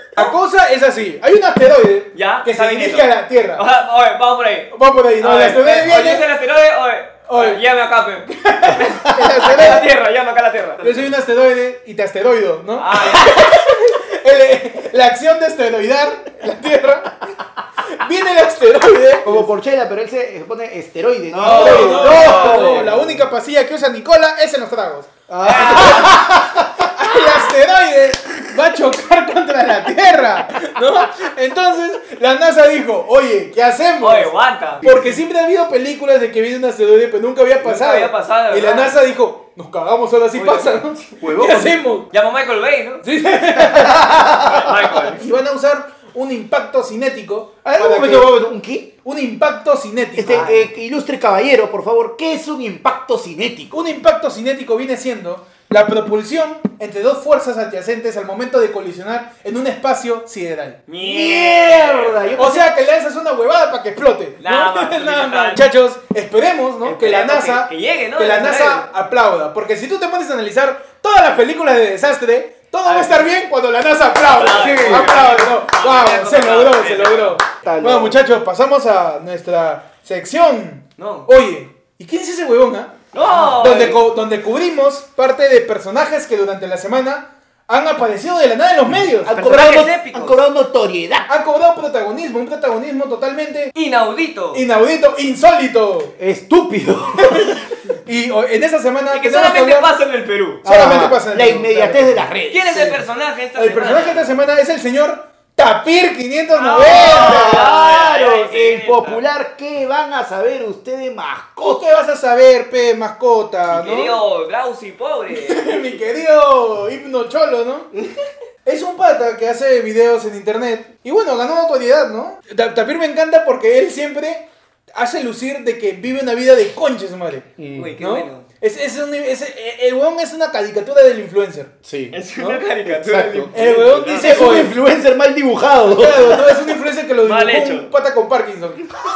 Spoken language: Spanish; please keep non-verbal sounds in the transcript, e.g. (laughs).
La cosa es así: hay un asteroide Ya, que se saben dirige eso. a la Tierra. Ajá, Oye, vamos por ahí. Va por ahí, ¿no? A El ver, asteroide eh, (laughs) viene. Oye, es el asteroide, oye. Oye. Llame acá, pe. el A la asteroide- tierra, llame acá a la tierra. Yo soy un asteroide y te asteroido, ¿no? Ay, (laughs) El- eh, la acción de asteroidar la Tierra. Viene el asteroide. Como Porchela, pero él se se pone esteroide. ¿no? No, Oye, Esteroide. no, no, la no. única pasilla que usa Nicola es en los tragos. Ah. (laughs) el asteroide va a chocar contra la Tierra, ¿no? Entonces la NASA dijo, oye, ¿qué hacemos? oye, aguanta. Porque siempre ha habido películas de que viene un asteroide, pero nunca había pasado. había pasado, y la ¿verdad? NASA dijo, nos cagamos, ahora sí Oye, pasa, ¿no? huevón. ¿Qué hacemos? Llama a Michael Bay, ¿no? Sí. Michael. (laughs) Y van a usar un impacto cinético. A ver, un para momento, que- un momento, ¿un qué? un impacto cinético. Este, Ah. eh, ilustre caballero, por favor, ¿qué es un impacto cinético? Un impacto cinético viene siendo la propulsión entre dos fuerzas adyacentes al momento de colisionar en un espacio sideral. ¡Mierda! Yo O sea que lanzas una huevada para que explote. ¿no? Nada más, (laughs) Nada más. nada. Muchachos, esperemos, ¿no? Que la Esperemos NASA. que- que llegue, ¿no? la El NASA asteroide. aplauda. Porque si tú te pones a analizar todas las películas de desastre, todo va a estar bien cuando la NASA aplaude. Aplaude, Sí, sí. aplaude, ¿no? Ah, Wow, mira, se cómo logró, aplaude. se logró. Está Bueno, loco. muchachos, pasamos a nuestra sección. No. Oye, ¿y quién es ese huevón, ah? No. Donde, co- donde cubrimos parte de personajes que durante la semana han aparecido de la nada en los medios. han, Han, cobrado, personajes no- épicos. han cobrado notoriedad. han cobrado protagonismo, un protagonismo totalmente Inaudito. Inaudito, insólito. Estúpido. Y o- en esta semana Y que tenemos solamente hablar- pasa en el Perú. Solamente pasa en Ah, La el- inmediatez de las redes. ¿Quién es el personaje esta El personaje de esta semana? semana es el señor Tapir 590. Ah, Claro, Ay, ay, ay, el popular, ¿qué van a saber ustedes, ¿Tú mascota? qué vas a saber, pe mascota, Mi no? querido Glauci, (laughs) pobre. Mi querido himno cholo, ¿no? Es un pata que hace videos en internet. Y bueno, ganó notoriedad, ¿no? Ta- Tapir me encanta porque él siempre hace lucir de que vive una vida de conches, madre. Uy, qué ¿no? bueno. Es, es un- es- e, el weón es una caricatura del influencer. Sí. Es una caricatura. Exacto. de- El weón Claro. dice, Es un "Oye, influencer mal dibujado. Claro, no, es un influencer que lo Mal dibujó hecho. un pata con Parkinson.